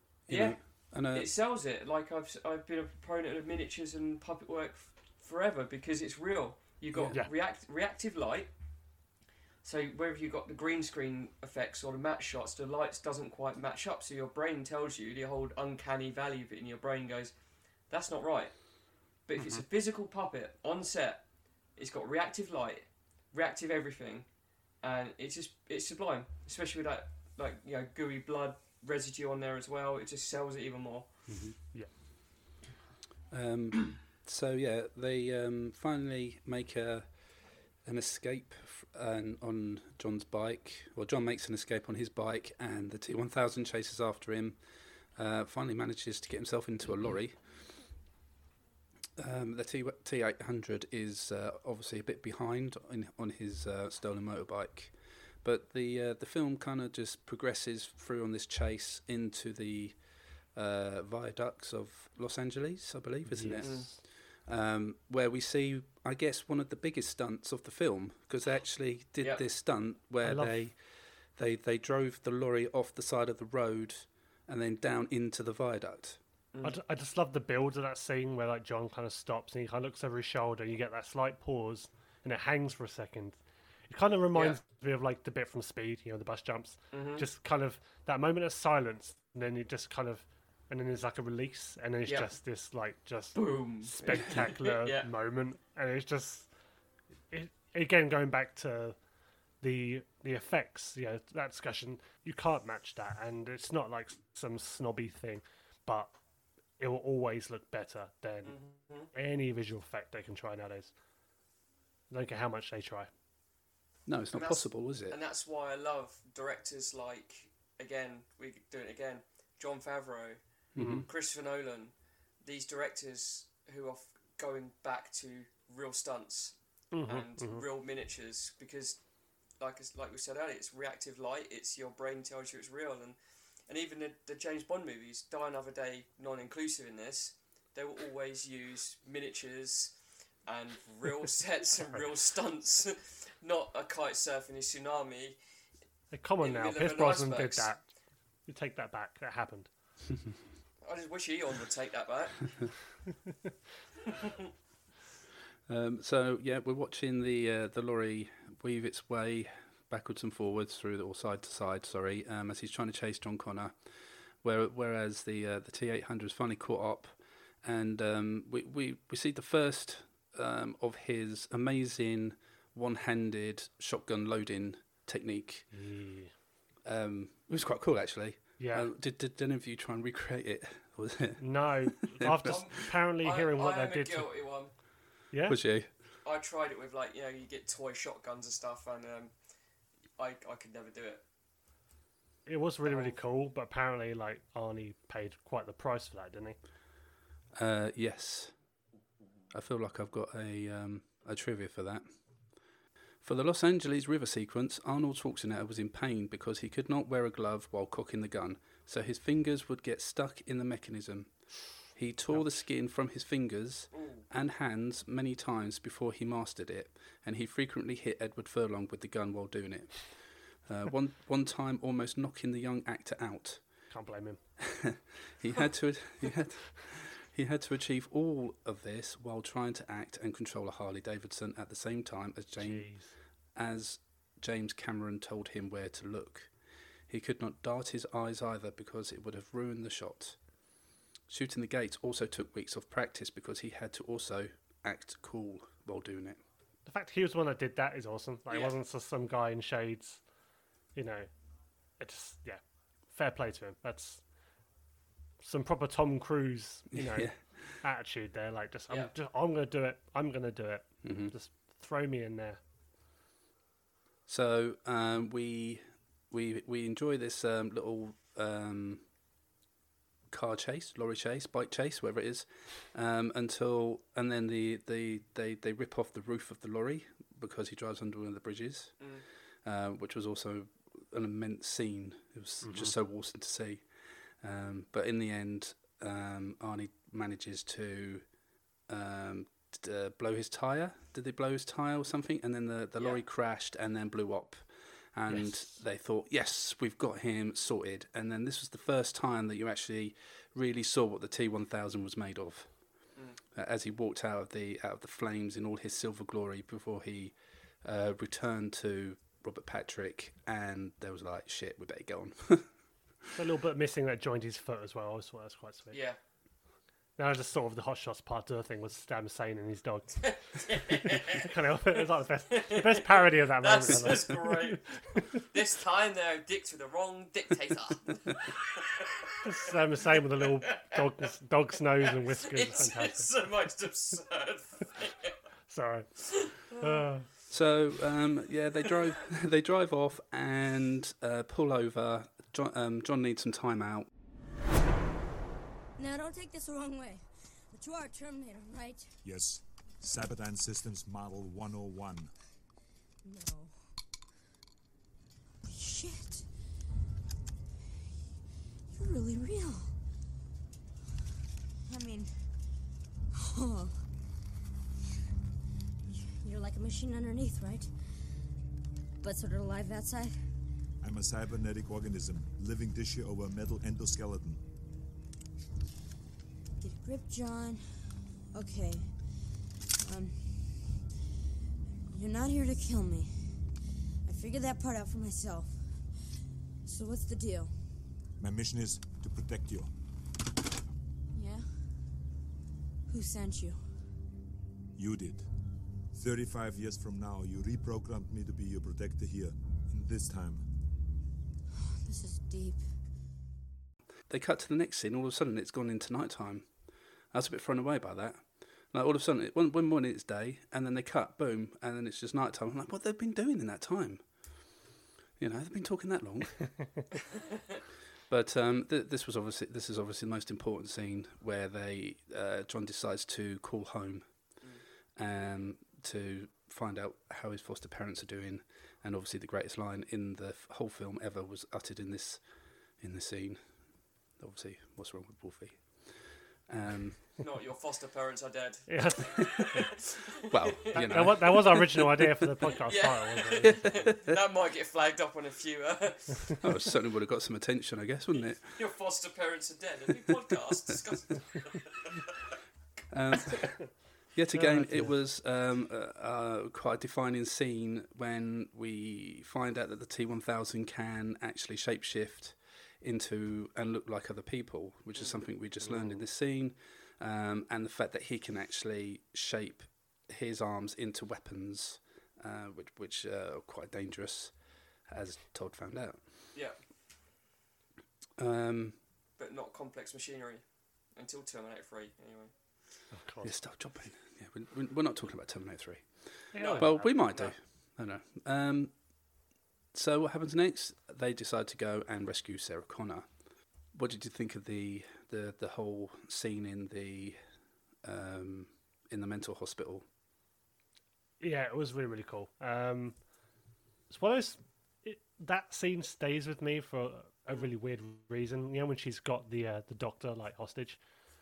you yeah, know. And uh, it sells it. Like I've I've been a proponent of miniatures and puppet work f- forever because it's real. You got Yeah. react reactive light. So whether you got the green screen effects or the match shots, the lights doesn't quite match up. So your brain tells you the whole uncanny valley of it, and your brain goes, "That's not right." But if it's a physical puppet on set, it's got reactive light, reactive everything, and it's just it's sublime. Especially with that like you know gooey blood residue on there as well. It just sells it even more. Um, so yeah, they um, finally make a an escape f- and on John's bike. Well, John makes an escape on his bike, and the T1000 chases after him. Uh, finally, manages to get himself into a lorry. Um, the T T800 is uh, obviously a bit behind in, on his uh, stolen motorbike, but the uh, the film kind of just progresses through on this chase into the uh, viaducts of Los Angeles, I believe, isn't it? Yes. um, where we see, I guess, one of the biggest stunts of the film because they actually did Yep. this stunt where love- they, they they drove the lorry off the side of the road and then down into the viaduct. I, ju- just love the build of that scene where like John kind of stops and he kind of looks over his shoulder. and You get that slight pause, and it hangs for a second. It kind of reminds me of like the bit from Speed, you know, the bus jumps. Mm-hmm. Just kind of that moment of silence, and then it just kind of, and then there's like a release, and then it's Yeah. just this like just Boom. spectacular Yeah. moment, and it's just, it, again going back to the the effects, you know, that discussion, you can't match that, and it's not like some snobby thing, but it will always look better than Mm-hmm. any visual effect they can try nowadays. I don't care how much they try. No, it's not possible, is it? And that's why I love directors like, again, we do it again, Jon Favreau, Mm-hmm. Christopher Nolan, these directors who are f- going back to real stunts Mm-hmm, and real miniatures because, like like we said earlier, it's reactive light. It's your brain tells you it's real, and and even the, the James Bond movies, Die Another Day, non-inclusive in this, they will always use miniatures and real sets and real stunts, not a kite surfing a tsunami. Hey, come on In the now, middle of Pierce Brosnan did that. You take that back. That happened. I just wish Eon would take that back. Um, so yeah, we're watching the uh, the lorry weave its way backwards and forwards through the, or side to side. Sorry, um, as he's trying to chase John Connor, where, whereas the uh, the T eight hundred is finally caught up, and um, we, we we see the first um, of his amazing one handed shotgun loading technique. Um, it was quite cool actually. Yeah. Uh, did, did any of you try and recreate it? Was it? No, after Um, apparently I, hearing what I am they did. a to- guilty one. yeah, Was you? I tried it with like you know you get toy shotguns and stuff, and um, I I could never do it. it was really really cool, but apparently like Arnie paid quite the price for that, didn't he? Uh, yes. I feel like I've got a um, a trivia for that. For the Los Angeles River sequence, Arnold Schwarzenegger was in pain because he could not wear a glove while cocking the gun, so his fingers would get stuck in the mechanism. He tore the skin from his fingers and hands many times before he mastered it, and he frequently hit Edward Furlong with the gun while doing it. Uh, one one time, almost knocking the young actor out. Can't blame him. He had to he had he had to achieve all of this while trying to act and control a Harley Davidson at the same time as James as James Cameron told him where to look. He could not dart his eyes either because it would have ruined the shot. Shooting the gates also took weeks of practice because he had to also act cool while doing it. The fact he was the one that did that is awesome. Like, it wasn't just some guy in shades. You know, it's yeah, fair play to him. That's some proper Tom Cruise, you know, Yeah. attitude there. Like, just I'm Yeah. just I'm gonna do it. I'm gonna do it. Mm-hmm. Just throw me in there. So um, we we we enjoy this um, little um, car chase, lorry chase, bike chase, whatever it is, um, until and then the, the they they rip off the roof of the lorry because he drives under one of the bridges, uh, which was also an immense scene. It was just so awesome to see. Um, but in the end, um, Arnie manages to um, uh, blow his tire. Did they blow his tire or something? And then the the lorry Yeah. crashed and then blew up. And Yes. they thought, yes, we've got him sorted. And then this was the first time that you actually really saw what the T1000 was made of. Uh, as he walked out of the out of the flames in all his silver glory before he uh, returned to Robert Patrick, and there was like, shit, we better go on. A little bit missing that joined his foot as well. I thought that's quite sweet. Yeah. Now I just thought of the Hot Shots Part Two thing was Saddam Hussein and his dog. kind of, it was like the best, the best parody of that moment. That's, ever. that's great. this time they're dicked with the wrong dictator. Saddam Hussein with a little dog's, dog's nose and whiskers. it's, Fantastic. it's the most absurd thing. Sorry. Uh, So um, yeah, they drive they drive off and uh, pull over. John, um, John needs some time out. Now, don't take this the wrong way. But you are a Terminator, right? Yes. Cyberdyne Systems Model 101. No. Shit. You're really real. I mean, huh. You're like a machine underneath, right? But sort of alive outside? I'm a cybernetic organism, living tissue over a metal endoskeleton. Get a grip, John. Okay. Um. You're not here to kill me. I figured that part out for myself. So what's the deal? My mission is to protect you. Yeah? Who sent you? You did. 35 years from now, you reprogrammed me to be your protector here, in this time. This is deep. They cut to the next scene. All of a sudden, it's gone into night time. I was a bit thrown away by that. Like all of a sudden, it, one, one morning it's day, and then they cut, boom, and then it's just night time. I'm like, what they've been doing in that time? You know, they've been talking that long. but um, th- this was obviously this is obviously the most important scene where they uh, John decides to call home, um, to find out how his foster parents are doing, and obviously the greatest line in the f- whole film ever was uttered in this in this scene. Obviously, what's wrong with Wolfie? Um, Not your foster parents are dead. yeah, well, you that, know, was, that was our original idea for the podcast Yeah. title. Wasn't it? that might get flagged up on a few. Uh, oh, it certainly would have got some attention, I guess, wouldn't it? your foster parents are dead. A new podcast discussing. Um, yet again, dear. it was um, uh, uh, quite a defining scene when we find out that the T1000 can actually shapeshift into and look like other people, which is something we just learned in this scene, um, and the fact that he can actually shape his arms into weapons, uh, which, which uh, are quite dangerous, as Todd found out. Yeah, Um, but not complex machinery until Terminator 3, anyway. Of course. yeah, stop jumping. Yeah, we- we- we're not talking about Terminator 3. No. Well, we might do. No. I don't know. Um, so what happens next? They decide to go and rescue Sarah Connor. What did you think of the the, the whole scene in the um, in the mental hospital? Yeah, it was really really cool. Um, it's one of those. It, that scene stays with me for a really weird reason. You know, when she's got the uh, the doctor like hostage,